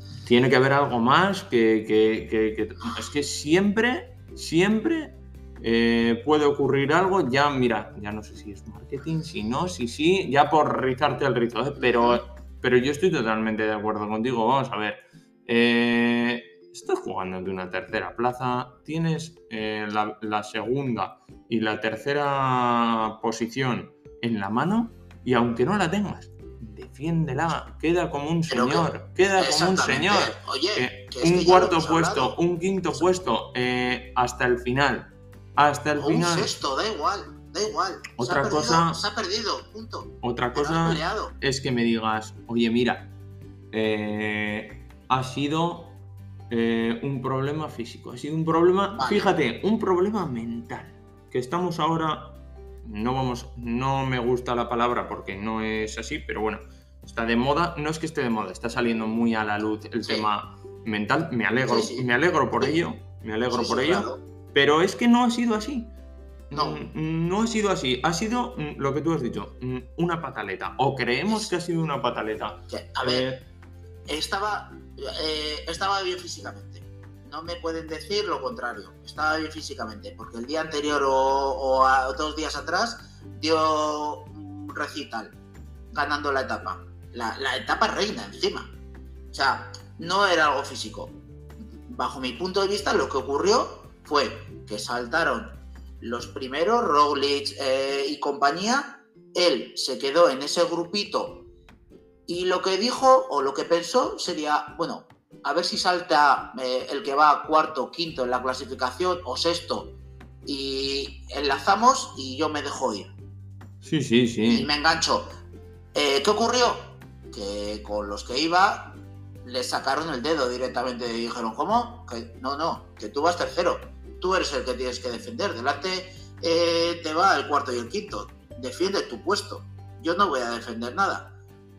tiene que haber algo más, que, es que siempre, siempre puede ocurrir algo, ya mira, ya no sé si es marketing, si no, si sí, ya por rizarte el rizo, pero, pero yo estoy totalmente de acuerdo contigo, vamos a ver. Eh, estás jugando de una tercera plaza, tienes eh, la, segunda y la tercera posición en la mano y aunque no la tengas, defiéndela, queda como un señor, queda como un señor. Oye, un cuarto puesto, un quinto puesto eh, hasta el final. Hasta el final. Un sexto, da igual. Da igual. Otra cosa. se ha perdido, punto. Otra cosa es que me digas, oye, mira, eh, ha sido eh, un problema físico, ha sido un problema, fíjate, un problema mental. Que estamos ahora, no vamos, no me gusta la palabra porque no es así, pero bueno, está de moda, no es que esté de moda, está saliendo muy a la luz el tema mental, me alegro, me alegro por ello, me alegro por ello, pero es que no ha sido así. No. Mm, no ha sido así, ha sido mm, lo que tú has dicho, mm, una pataleta, o creemos que ha sido una pataleta. A ver, eh, estaba eh, estaba bien físicamente. No me pueden decir lo contrario. Estaba bien físicamente, porque el día anterior o, dos días atrás dio un recital ganando la etapa. La, etapa reina encima. O sea, no era algo físico. Bajo mi punto de vista, lo que ocurrió fue que saltaron los primeros, Roglic eh, y compañía. Él se quedó en ese grupito y lo que dijo o lo que pensó sería, bueno, a ver si salta eh, el que va cuarto, quinto en la clasificación o sexto y enlazamos y yo me dejo ir. Sí, sí, sí. Y me engancho. Eh, ¿Qué ocurrió? Que con los que iba le sacaron el dedo directamente y dijeron, ¿cómo? Que, no, no, que tú vas tercero. Tú eres el que tienes que defender. Delante eh, te va el cuarto y el quinto. Defiende tu puesto. Yo no voy a defender nada